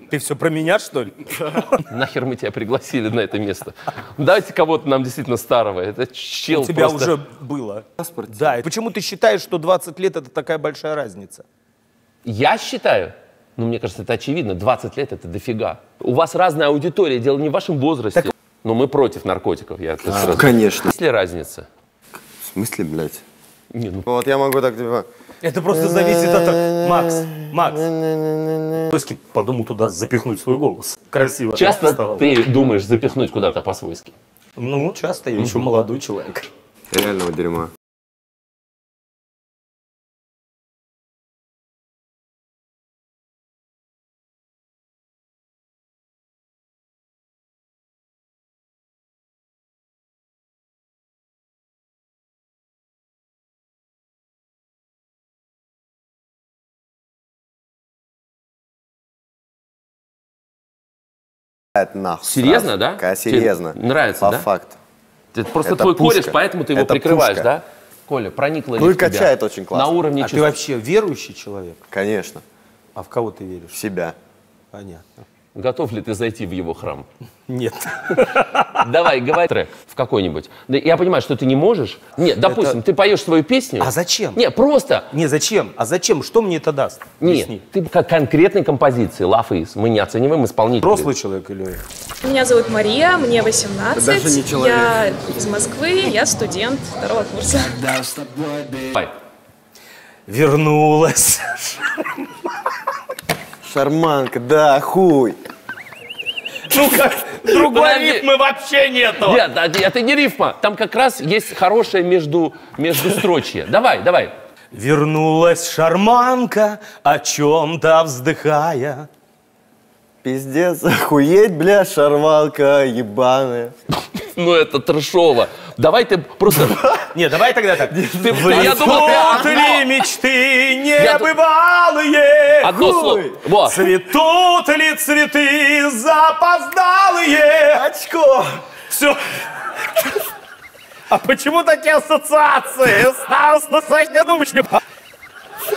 Ты все про меня, что ли? Нахер мы тебя пригласили на это место? Дайте кого-то нам действительно старого. Это чел У тебя просто- уже было. Да. и Почему ты считаешь, что 20 лет это такая большая разница? Я считаю, ну, мне кажется, это очевидно, 20 лет это дофига. У вас разная аудитория, дело не в вашем возрасте. Но мы против наркотиков, я это сразу- конечно. Есть ли разница? Смысле, блядь? Не, ну, Вот я могу так, типа... Это просто зависит от... Макс, Макс. Тоски подумал туда запихнуть свой голос. Красиво. часто стало. ты думаешь запихнуть куда-то по-свойски? Ну, часто. Я еще молодой человек. Реального дерьма. Нахуй. Серьезно, сразу. да? Ка- Серьезно. Тебе нравится, По да? факту. Это просто Это твой пушка. кореш, поэтому ты его Это прикрываешь, пушка. да? Коля, проникло Ну ли и в тебя? качает очень классно. На уровне А ты чувств. вообще верующий человек? Конечно. А в кого ты В веришь? себя. Понятно. Готов ли ты зайти в его храм? Нет. Давай, говори трек в какой-нибудь. Да Я понимаю, что ты не можешь. Нет, допустим, ты поешь свою песню. А зачем? Не, просто. Не, зачем? А зачем? Что мне это даст? Нет, Объясни. ты как конкретной композиции, Love Is. Мы не оцениваем исполнителя. Взрослый человек или... Меня зовут Мария, мне 18. Даже не человек. Я из Москвы, я студент второго курса. Давай. Вернулась. Шарманка, да, хуй. Ну как, другой ритмы вообще нету. Нет, да, это не рифма. Там как раз есть хорошее между, между строчье. Давай, давай. Вернулась шарманка, о чем-то вздыхая. Пиздец, охуеть, бля, шарманка ебаная. Ну это трешово. Давай ты просто... Не, давай тогда так. Ты- я думал, ты мечты небывалые? Одно слово. Во. Цветут ли цветы запоздалые? Очко. Все. А почему такие ассоциации? Осталось на сайте думочки.